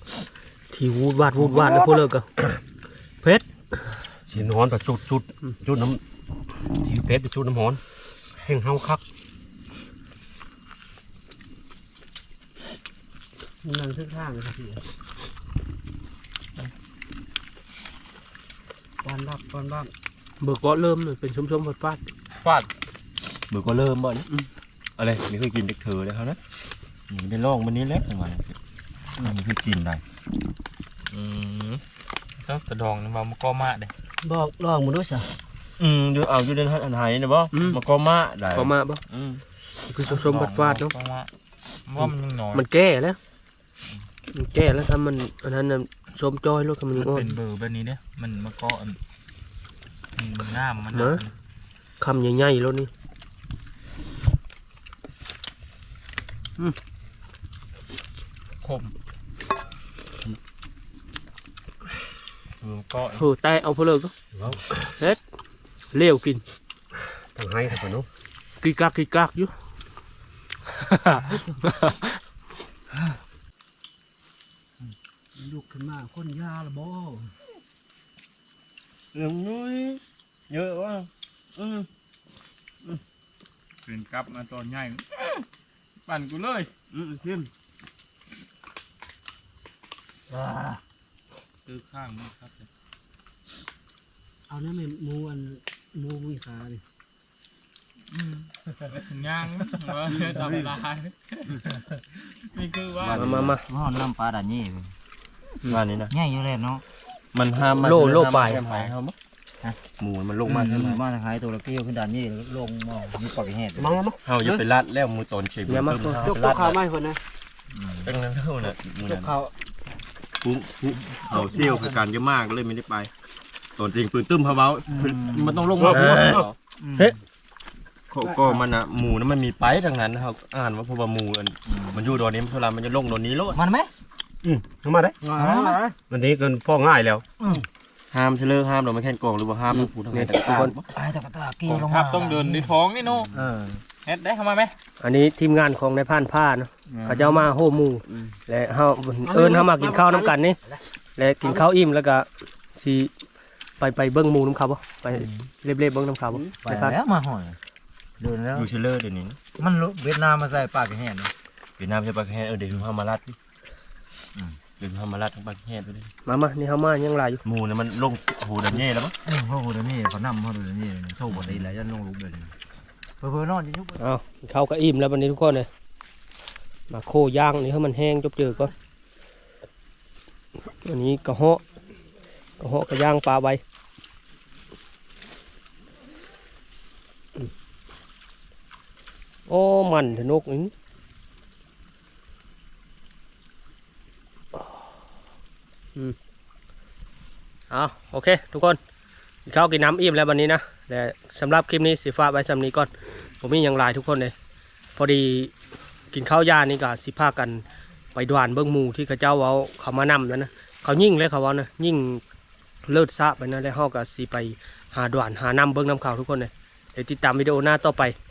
ที่วูดวาดวูดวาดแล้วพวก เลิกอะเพชรสีนอนแบบจุดจุดจุดน้ำสีเพชรไปจุดน้ำหอนแห้งเฮาคักมันนั่งทึ่ข้างเลยพี่ปอนรับปอนรับเบิกเบาะเริ่มเลยเป็นชมชมๆฟาดฟาดฟาดเบื่อก็เริ่มบ่นี่อะไรนี่คือกินเด็กเธอเลยครับนะนี่ได้ลองมันนี้แล้วจังหวะนี้นี่คือกินได้อืมต้องกระดองนี่ว่ามันก็มาเด้บอกลองมาด้วยสิ อืมเดี๋ยวเอาอยู่ในหันไหนะบ่มันก็มาได้ๆก็มาบ่อืมคือชมชมๆฟาดฟาดๆเนาะก็มาว่ามันยังน้อยมันแก้แล้ว มันแก้แล้วถ้ามันอันนั้นน่ะชมจอยลูกมันมันยังอ่อเป็น นเบอร์แบบนี้เด้มันมันก็อันมันงามมันเหรอคำใหญ่ๆแล้วนี่คมมันก็เออแต่เอาเพนเลิกก็แล้ว เลี้ยวกินทางให้ครับพ่อเนาะกีกักกีกักอยู่ ลุกขึ้นมาคนยาละบ่เหลืองนุ้ยเยอะว่ะอืมเป็นกลับมาตอนใหญ่ปั่นกูเลย อืมเข้มตื้อข้างนี่ครับ เอาเนี่ยมันมูอัน มูมีขาดิอืมย่างว่าทำลายนี่คือว่ามามามาหอนน้ำปลาด่านนี่ว่านี่นะง่ายอยู่แล้วเนาะมันห้ามมันโล่โล่ปลายห้ามหายเขาบ่หมูมันลงมาใช่ไหมมาทางไหนตัวละเกี้ยวขึ้นด่านนี่แล้วลงมองมีปอกแห่มามามาเฮาอย่าไปลาดแล้วมือตอนเฉยอย่ามาเพิ่ยกเฮตัวไปขาลาดไม้คนนะตั้งนั้นเท่าน่ะมือยนั้กนเขาปุ๊บปุ๊บเฮาเซี่ยวคือการเยอะมากเลยไม่ได้ไป ตอนจริงปืนตึ้มเขาเว้ามันต้องลงมาหัวเขาก็มันอะหมูนั้นมันมีไปทางนั้นเขาอ่านว่าเพราะว่าหมูอันมันอยู่ดอนนี้เวลามันจะลงดอนนี้แล้วมันไหมอืมเข้ามาได้วันนี้กันพ่อง่ายแล้วห้ามเชลอห้ามเราไม่แค่นกองหรือว่าห้ามผู้ทางไหนต่างๆไอ้ตะกะตาเกี้ยวลงคมารับต้องเดินในท้องนี่โน่เออเฮ็ดได้เข้ามาไหมอันนี้ทีมงานของนายพรานผ้าเนาะเขาจะเอามาโฮหมูและเฮาเอิญเฮามากินข้าวน้ำกันนี่และกินข้าวอิ่มแล้วก็สิ ไปไปเบิ้งหมูน้ำเขาบ่ไปเรียบๆเบิ้งน้ำเขาบ่ไปนายพรานแล้วมาหอยเดินแล้วอยู่เชลเลอร์เดี๋ยวนี้มันลุเวียดนามมาใส่ปากแห่นะเวียดนามจะปากแห่เออเดี๋ยวห้ามมาลัดเดี๋ยวห้ามมาลัดทั้งปากแห่ไปเลยมามานี่เฮามายังหลายอยู่หมูเนี่ยมันลงหูดันเย่แล้วมั้งเออเขาเดี๋ยวนี้เขานำเขาเดี๋ยวนี้โชว์บทดีแล้วยันลงลุกเลยเพื่อนๆนอนจะยุบเอากินข้าวก็อิ่มแล้ววันนี้ทุกคนเลยมาโคย่างนี่ให้มันแห้งจบเจอก่อนอันนี้กระเหาะกระเหาะกระย่างปลาใบอืมโอ้มันเถนกนี่อืมเอาโอเค ทุกคนกินข้าวกินน้ำอิ่มแล้ววันนี้นะแต่สำหรับคลิปนี้สิฟ้าไว้สำนี้ก่อน ผมมีอย่างหลายทุกคนเลยพอดีกินข้าวยานี่ก็สิพากันไปด่วนเบิ้องมูที่เขาเจ้าเอาเขามานำแล้วนะเขายิ่งเลยเขาว่านะยิ่งเลิศซะไปนะแล้วเฮาก็สิไปหาด่วนหานำเบิ้องน้ำข่าวทุกคนเลยเดี๋ยวติดตามวิดีโอหน้าต่อไป